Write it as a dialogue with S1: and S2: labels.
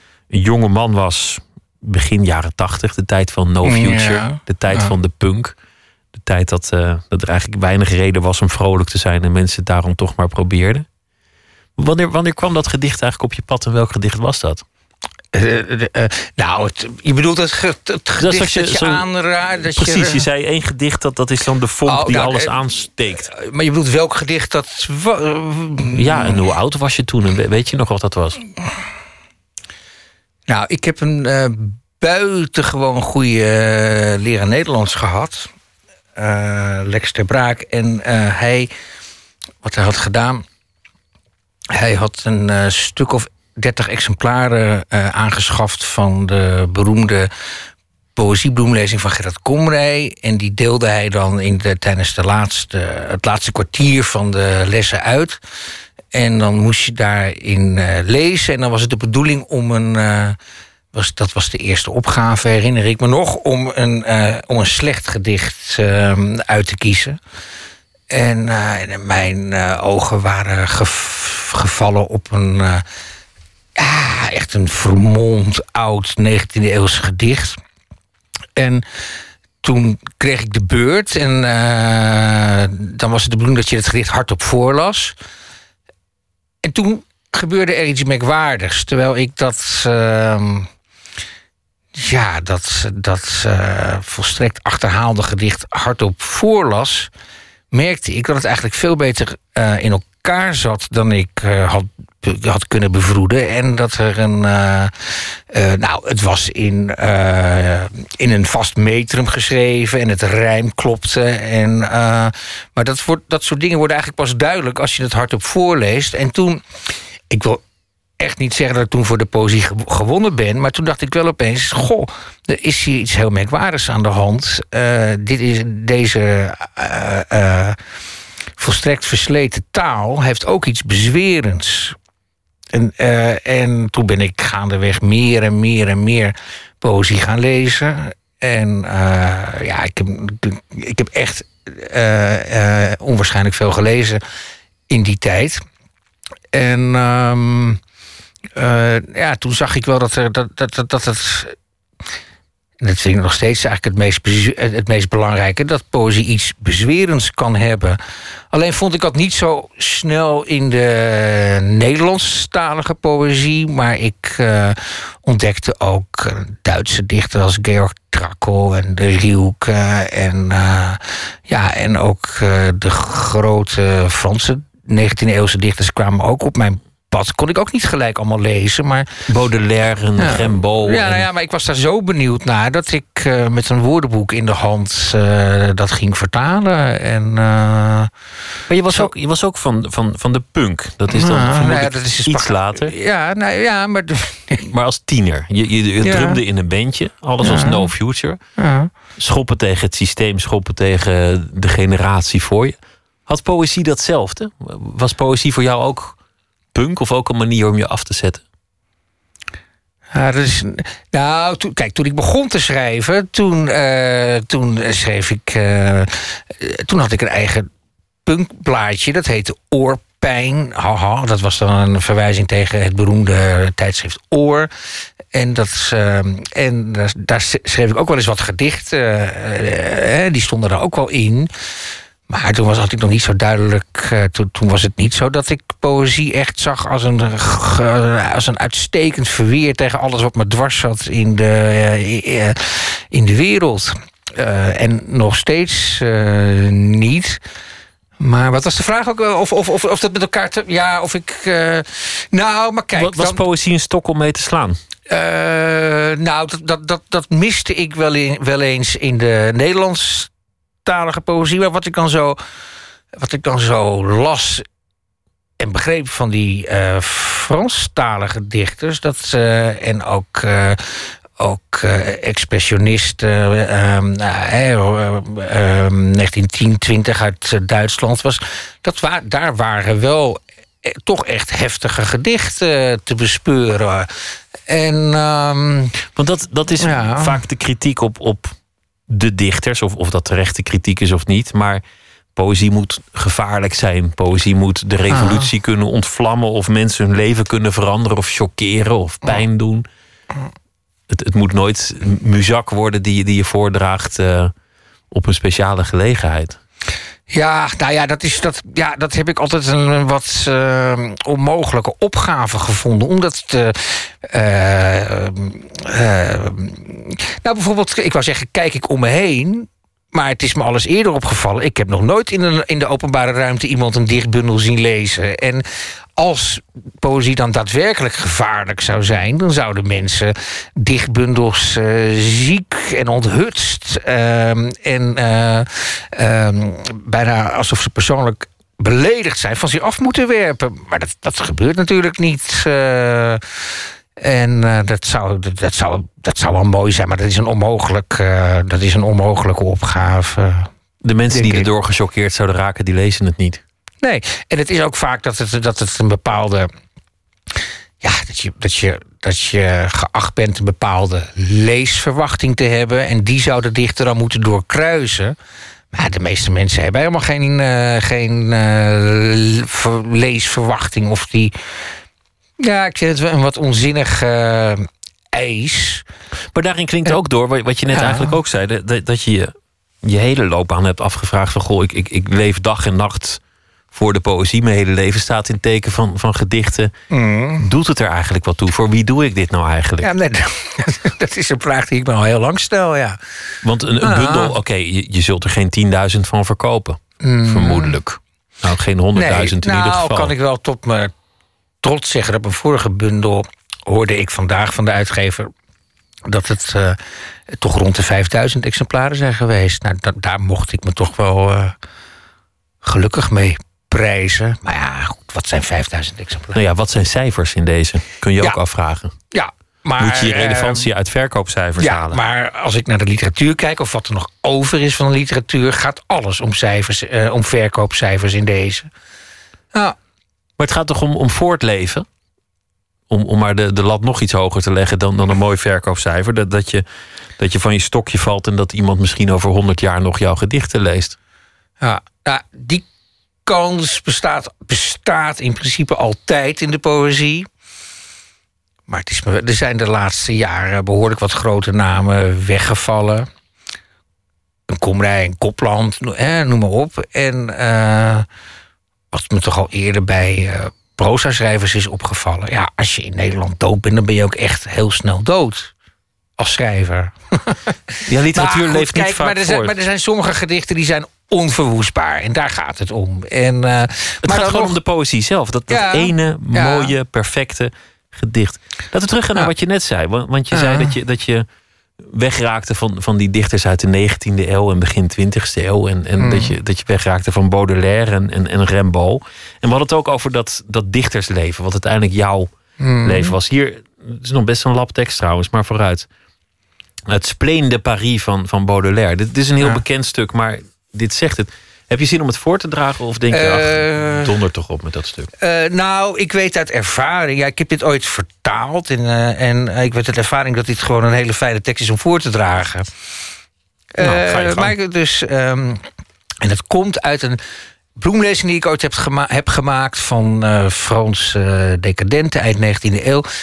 S1: een jonge man was. Begin jaren 80. De tijd van No Future.
S2: Ja.
S1: De tijd
S2: Ja.
S1: van de punk. De tijd dat, eh, dat er eigenlijk weinig reden was om vrolijk te zijn. En mensen het daarom toch maar probeerden. Wanneer, wanneer kwam dat gedicht eigenlijk op je pad en welk gedicht was dat?
S2: Eh, eh, eh, nou, het, je bedoelt het, ge- het gedicht
S1: als
S2: dat
S1: je
S2: je,
S1: zo-
S2: aanraakt. Dat
S1: Precies,
S2: je,
S1: je zei één gedicht, dat, dat is dan de vonk
S2: Oh,
S1: die
S2: nou,
S1: alles aansteekt.
S2: Maar je bedoelt welk gedicht dat...
S1: Ja, en hoe oud was je toen? En we- weet je nog wat dat was?
S2: Nou, ik heb een buitengewoon goede leraar Nederlands gehad. Eh, Lex ter Braak. En hij, wat hij had gedaan... Hij had een eh, stuk of dertig exemplaren eh, aangeschaft... van de beroemde poëziebloemlezing van Gerard Komrij. En die deelde hij dan in de, tijdens de laatste, het laatste kwartier van de lessen uit. En dan moest je daarin eh, lezen. En dan was het de bedoeling om een, Was, dat was de eerste opgave, herinner ik me nog, om een, om een slecht gedicht ehm, uit te kiezen. En, eh, en mijn eh, ogen waren gevallen op een. eh, ja, echt een vermomd oud 19e eeuws gedicht. En toen kreeg ik de beurt. En dan was het de bedoeling dat je het gedicht hardop voorlas. En toen gebeurde er iets merkwaardigs. Terwijl ik dat. ehm, ja, dat, dat volstrekt achterhaalde gedicht hardop voorlas. Merkte ik dat het eigenlijk veel beter eh, in elkaar zat dan ik eh, had, had kunnen bevroeden. En dat er een. eh, nou, het was in, in een vast metrum geschreven en het rijm klopte. En, maar dat, wordt, dat soort dingen worden eigenlijk pas duidelijk als je het hardop voorleest. En toen. Ik wil echt niet zeggen dat ik toen voor de poëzie ge- gewonnen ben. Maar toen dacht ik wel opeens: Goh, er is hier iets heel merkwaardigs aan de hand. Eh, dit is, deze eh, eh, volstrekt versleten taal heeft ook iets bezwerends. En, en toen ben ik gaandeweg meer en meer en meer poëzie gaan lezen. En ja, ik heb, ik heb echt onwaarschijnlijk veel gelezen in die tijd. En ehm, eh, ja, toen zag ik wel dat, dat, dat, dat, dat het. En dat vind nog steeds eigenlijk het meest, het meest belangrijke: dat poëzie iets bezwerends kan hebben. Alleen vond ik dat niet zo snel in de Nederlandstalige poëzie. Maar ik eh, ontdekte ook eh, Duitse dichters als Georg Trakl en de Rielke. En, eh, ja, en ook eh, de grote Franse 19e-eeuwse dichters kwamen ook op mijn Kon ik ook niet gelijk allemaal lezen, maar...
S1: Baudelaire en
S2: Ja.
S1: Rimbaud.
S2: Ja, nou ja, maar ik was daar zo benieuwd naar dat ik eh, met een woordenboek in de hand eh, dat ging vertalen. En, eh,
S1: Maar je was
S2: Zo-
S1: ook, je was ook van, van, van de punk. Dat is dan
S2: nou,
S1: vermoedelijk
S2: nou ja, dat is
S1: iets later.
S2: Ja, nou ja, maar.
S1: Maar als tiener. Je, je, je
S2: Ja.
S1: drumde in een bandje. Alles was no future.
S2: ja.
S1: Schoppen tegen het systeem, schoppen tegen de generatie voor je. Had poëzie datzelfde? Was poëzie voor jou ook punk of ook een manier om je af te zetten?
S2: Nou, kijk, toen ik begon te schrijven, toen, eh, toen schreef ik. eh, toen had ik een eigen punkblaadje, dat heette Oorpijn. Haha, dat was dan een verwijzing tegen het beroemde tijdschrift Oor. En, dat, eh, en daar, schreef ik ook wel eens wat gedichten. eh, die stonden er ook wel in. Maar toen was, ik nog niet zo duidelijk. eh, toen, toen was het niet zo dat ik poëzie echt zag als een, ge- als een uitstekend verweer tegen alles wat me dwars zat in de, eh, eh, in de wereld. Eh, en nog steeds eh, niet. Maar wat was de vraag ook? Of, of, of, of dat met elkaar te. Ja, of ik. eh, nou, maar kijk.
S1: Wat was
S2: dan-
S1: poëzie een stok om mee te slaan?
S2: eh, nou, dat, dat, dat, dat miste ik wel, in, wel eens in de Nederlandstalige poëzie. Maar wat ik dan zo, wat ik dan zo las en begreep van die eh Franstalige dichters... Dat, eh, en ook, eh, ook eh, expressionisten... eh, nou, hè, eh, eh, 1910, 20 uit Duitsland... Was, dat wa daar waren wel toch echt heftige gedichten te bespeuren... En ehm,
S1: Want dat, dat is
S2: Ja.
S1: vaak de kritiek op, op de dichters. Of, of dat terechte kritiek is of niet. Maar poëzie moet gevaarlijk zijn. Poëzie moet de revolutie kunnen ontvlammen. Of mensen hun leven kunnen veranderen. Of chockeren of pijn doen. Het, het moet nooit muzak worden die, je- die je voordraagt eh, op een speciale gelegenheid.
S2: Ja, nou ja, dat, is, dat, ja, dat heb ik altijd een, wat eh, onmogelijke opgave gevonden. Omdat eh, nou, bijvoorbeeld, ik wou zeggen, kijk ik om me heen. Maar het is me alles eerder opgevallen. Ik heb nog nooit in, een, in de openbare ruimte iemand een dichtbundel zien lezen. En als poëzie dan daadwerkelijk gevaarlijk zou zijn, dan zouden mensen dichtbundels eh, ziek en onthutst ehm, en eh, ehm, bijna alsof ze persoonlijk beledigd zijn van zich af moeten werpen. Maar dat, dat gebeurt natuurlijk niet. eh, en dat, zou, dat, zou, dat zou wel mooi zijn, maar dat is een, onmogelijk, dat is een onmogelijke opgave.
S1: De mensen die erdoor gechoqueerd zouden raken, die lezen het niet.
S2: Nee, en het is ook vaak dat het, dat het een bepaalde. ja, dat, je, dat, je, dat je geacht bent een bepaalde leesverwachting te hebben. En die zou de dichter dan moeten doorkruisen. Maar de meeste mensen hebben helemaal geen, eh, geen eh, ver- leesverwachting. Of die. Ja, ik vind het wel een wat onzinnig eh, eis.
S1: Maar daarin klinkt ook door, wat je net
S2: Ja.
S1: eigenlijk ook zei, dat, dat je je je hele loopbaan hebt afgevraagd van goh, ik, ik, ik leef dag en nacht voor de poëzie. Mijn hele leven staat in teken van, van gedichten. Doet het er eigenlijk wat toe? Voor wie doe ik dit nou eigenlijk?
S2: Ja, nee, dat is een vraag die ik me al heel lang stel, ja.
S1: Want een, een
S2: Ah.
S1: bundel, oké, je, je zult er geen 10.000 van verkopen. Vermoedelijk. Nou, geen 100.000 in
S2: nou,
S1: ieder geval.
S2: kan ik wel tot mijn trots zeggen dat mijn vorige bundel hoorde ik vandaag van de uitgever dat het eh, toch rond de 5000 exemplaren zijn geweest. Nou, da- daar mocht ik me toch wel eh, gelukkig mee prijzen. Maar ja, goed, wat zijn 5000 exemplaren?
S1: Nou ja, wat zijn cijfers in deze? Kun je
S2: Ja.
S1: ook afvragen.
S2: Ja, maar,
S1: Moet je je
S2: eh,
S1: relevantie uit verkoopcijfers
S2: ja,
S1: halen?
S2: maar als ik naar de literatuur kijk, of wat er nog over is van de literatuur, gaat alles om cijfers, eh, om verkoopcijfers in deze. Ja,
S1: Maar het gaat toch om, om voortleven? Om, om maar de, de lat nog iets hoger te leggen dan, dan een mooi verkoopcijfer. Dat, dat, je, dat je van je stokje valt en dat iemand misschien over 100 jaar nog jouw gedichten leest.
S2: Ja, nou, die kans bestaat, bestaat in principe altijd in de poëzie. Maar het is, me- er zijn de laatste jaren behoorlijk wat grote namen weggevallen. Een Komrij, een Kopland, noem maar op. En eh, wat me toch al eerder bij eh proza-schrijvers is opgevallen. Ja, als je in Nederland dood bent, dan ben je ook echt heel snel dood. Als schrijver.
S1: Ja, literatuur leeft niet
S2: kijk,
S1: vaak
S2: maar er, zijn, maar er zijn sommige gedichten die zijn onverwoestbaar. En daar gaat het om. En, eh,
S1: Het
S2: maar
S1: gaat gewoon
S2: nog-
S1: om de poëzie zelf. Dat, dat
S2: Ja.
S1: ene
S2: Ja.
S1: mooie, perfecte gedicht. Laten we teruggaan naar
S2: Ja.
S1: wat je net zei. Want, want je zei dat je, dat je wegraakte van, van die dichters uit de 19e eeuw en begin 20e eeuw. En, en
S2: Hmm.
S1: dat, je, dat je wegraakte van Baudelaire en, en, en Rimbaud. En we hadden het ook over dat, dat dichtersleven. Wat uiteindelijk jouw
S2: Hmm.
S1: leven was. Hier het is nog best een labtekst trouwens, maar vooruit. Het Spleen de Paris van, van Baudelaire. Dit, dit is een heel bekend stuk, maar dit zegt het. Heb je zin om het voor te dragen of denk je, ach, donder toch op met dat stuk?
S2: Eh, nou, ik weet uit ervaring. Ja, ik heb dit ooit vertaald. En, eh, en ik weet uit ervaring dat dit gewoon een hele fijne tekst is om voor te dragen.
S1: Nou, ga je gang.
S2: maar dus, ehm, en het komt uit een bloemlezing die ik ooit heb, gema- heb gemaakt van Frans decadenten eind 19e eeuw.